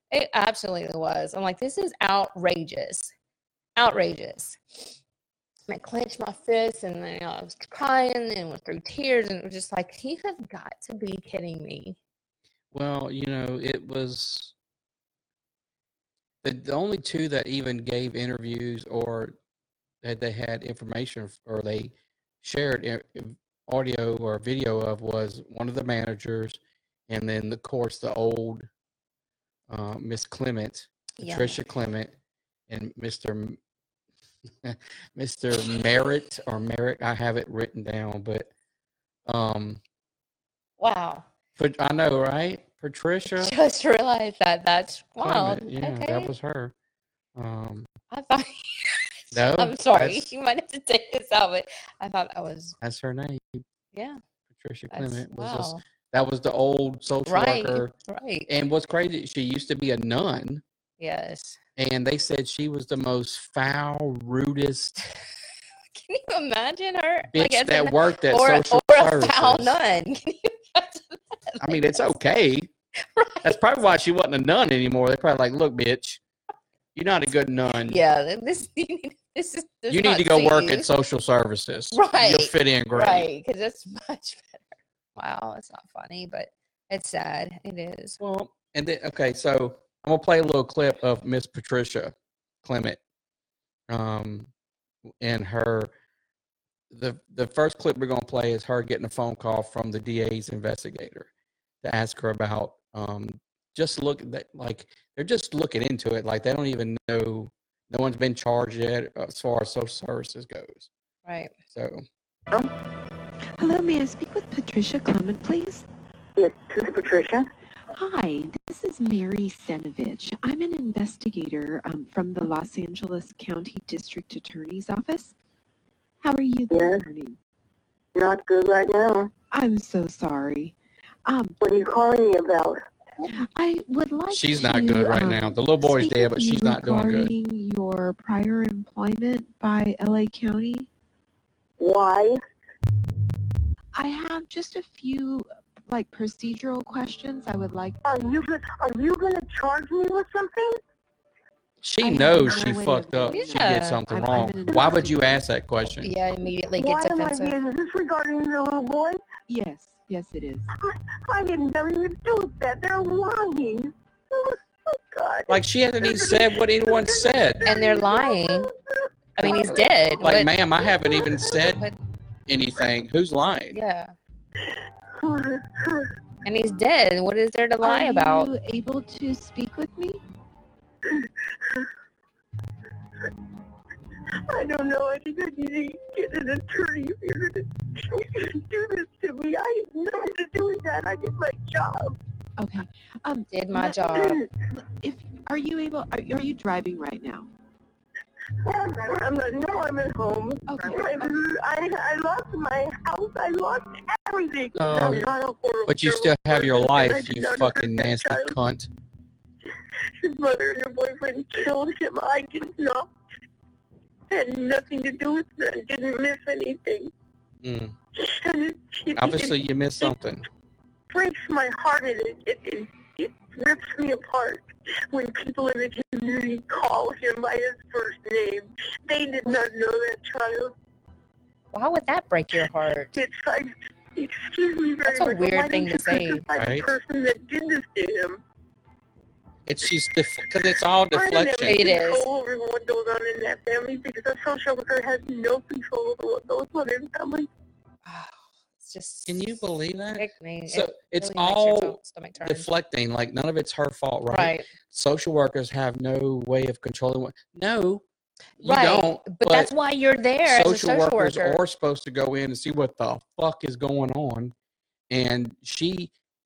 It absolutely was. I'm like, this is outrageous, outrageous. And I clenched my fists and then I was crying and was through tears and it was just like, you have got to be kidding me. Well, you know, it was the, the only two that even gave interviews or that they had information f- or they shared i- i- audio or video of was one of the managers, and then of course the old uh, Miss Clement, Yeah. Patricia Clement, and Mister M- Mister Merritt or Merritt. I have it written down, but um, Wow. but I know right, Patricia. Just realized that. That's Clement, wild. Yeah, okay. that was her. Um, I thought. No, I'm sorry. that's- You might have to take this out, but I thought I was. that's her name, Yeah. Patricia That's, Clement. Was wow. this, that was the old social Right. worker. Right. And what's crazy, she used to be a nun, Yes. and they said she was the most foul, rudest Can you imagine her? bitch as that a- worked at or, a- social or a services. foul nun. Can you imagine? I mean, it's okay. That's probably why she wasn't a nun anymore. They're probably like, "Look, bitch, you're not a good nun. Yeah. th- This. You need, this is. does you need not to go suit work you. at social services. Right, You'll fit in great." Right. Because that's much better. Wow. It's not funny, but it's sad. It is. Well, and then okay, so I'm gonna play a little clip of Miss Patricia Clement, um, and her. The the first clip we're gonna play is her getting a phone call from the DA's investigator to ask her about um just look that like they're just looking into it like they don't even know no one's been charged yet as far as social services goes. Right. So Hello, may I speak with Patricia Clement, please? Yes, this is Patricia. Hi, this is Mary Senovich. I'm an investigator um, from the Los Angeles County District Attorney's Office. How are you this Yes. morning? Not good right now. I'm so sorry. Um, What are you calling me about? I would like she's to, not good right um, now. The little boy's speak dead, with but you she's not doing good. Regarding your prior employment by LA County, Why? I have just a few like procedural questions I would like Are you go- are you going to charge me with something? She I have knows no she way of fucked up. She did Yeah, something I'm- I'm wrong. an Why would you investigator. ask that question? Yeah. Immediately get Why am I defensive. being is this regarding the little boy? Yes, yes it is. I didn't know you would do that. They're lying. Oh, God. Like she hasn't even said what anyone said. And they're lying. I mean, he's dead. Like, what- ma'am, I haven't even said what- anything. Who's lying? yeah. Yes, And he's dead. What is there to lie Are about? you able to speak with me? I don't know. I think I need to get an attorney if you're going to do this to me. I had nothing to do with that. I did my job. Okay. Um, Did my let- job. If are you able? Are, are you driving right now? I'm, I'm not, no, I'm at home. Okay. I, okay. I, I lost my house. I lost everything. Oh, I'm not a horrible But you girl. still have your I life, did you not fucking hurt that nasty child. cunt. His mother and her boyfriend killed him. I did not. Had nothing to do with it. I didn't miss anything. Mm. And it, it, Obviously, it you missed something. breaks my heart and it, it, it, it rips me apart when people in the community call him by his first name. They did not know that child. Why would that break your heart? It's like, excuse me very That's a much. but weird why didn't thing you to say. crucify The Right. person that did this to him. It's she's because it's all I deflection. don't It have is. any control over what goes on in that family because a social worker has no control over what goes on in family. Ah, it's just. Can you believe that? sickening. It So it's really makes your all fo- stomach turn. deflecting. Like none of it's her fault, right? Right. Social workers have no way of controlling what. No, You right. don't, but, that's why you're there as a social social workers worker. are supposed to go in and see what the fuck is going on. And she,